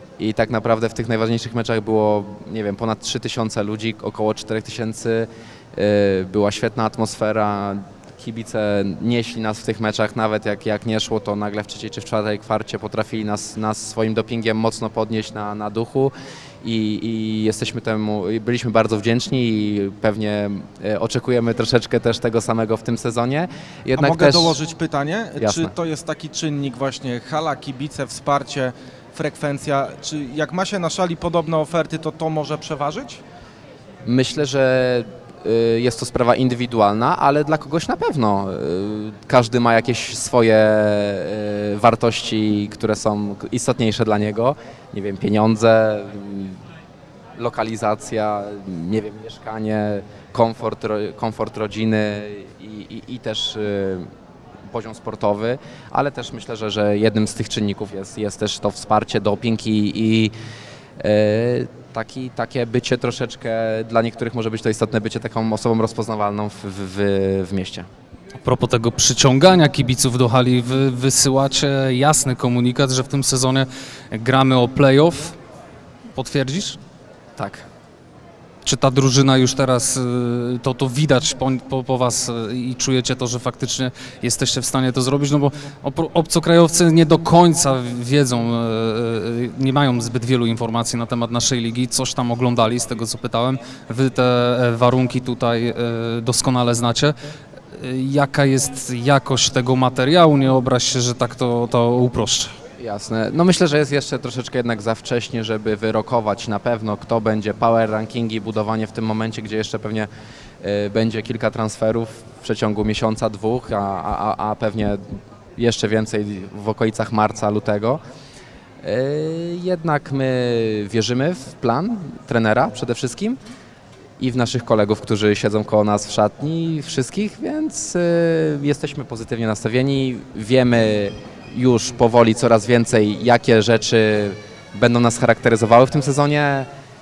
I tak naprawdę w tych najważniejszych meczach było, nie wiem, ponad 3000 ludzi, około 4000. Yy, Była świetna atmosfera. Kibice nieśli nas w tych meczach, nawet jak, jak nie szło, to nagle w trzeciej czy w czwartej kwarcie potrafili nas, nas swoim dopingiem mocno podnieść na, na duchu i, i jesteśmy temu, byliśmy bardzo wdzięczni i pewnie e, oczekujemy troszeczkę też tego samego w tym sezonie. A mogę też... dołożyć pytanie? Jasne. Czy to jest taki czynnik właśnie hala, kibice, wsparcie, frekwencja? Czy jak ma się na szali podobne oferty, to to może przeważyć? Myślę, że y, jest to sprawa indywidualna, ale dla kogoś na pewno. Y, Każdy ma jakieś swoje y, wartości, które są istotniejsze dla niego. Nie wiem, pieniądze, lokalizacja, nie wiem, mieszkanie, komfort, komfort rodziny i, i, i też poziom sportowy, ale też myślę, że, że jednym z tych czynników jest, jest też to wsparcie, doping i, i e, taki, takie bycie troszeczkę, dla niektórych może być to istotne bycie taką osobą rozpoznawalną w, w, w, w mieście. A propos tego przyciągania kibiców do hali, wy wysyłacie jasny komunikat, że w tym sezonie gramy o playoff. Potwierdzisz? Tak. Czy ta drużyna już teraz, y, to, to widać po, po, po was y, i czujecie to, że faktycznie jesteście w stanie to zrobić? No bo obcokrajowcy nie do końca wiedzą, y, nie mają zbyt wielu informacji na temat naszej ligi, coś tam oglądali z tego co pytałem. Wy te e, warunki tutaj y, doskonale znacie. Jaka jest jakość tego materiału? Nie obraź się, że tak to, to uproszczę. Jasne. No myślę, że jest jeszcze troszeczkę jednak za wcześnie, żeby wyrokować na pewno, kto będzie power rankingi, budowanie w tym momencie, gdzie jeszcze pewnie y, będzie kilka transferów w przeciągu miesiąca, dwóch, a, a, a- pewnie jeszcze więcej w okolicach marca, lutego. Y, Jednak my wierzymy w plan trenera przede wszystkim i w naszych kolegów, którzy siedzą koło nas w szatni, wszystkich, więc y, jesteśmy pozytywnie nastawieni. Wiemy już powoli coraz więcej, jakie rzeczy będą nas charakteryzowały w tym sezonie,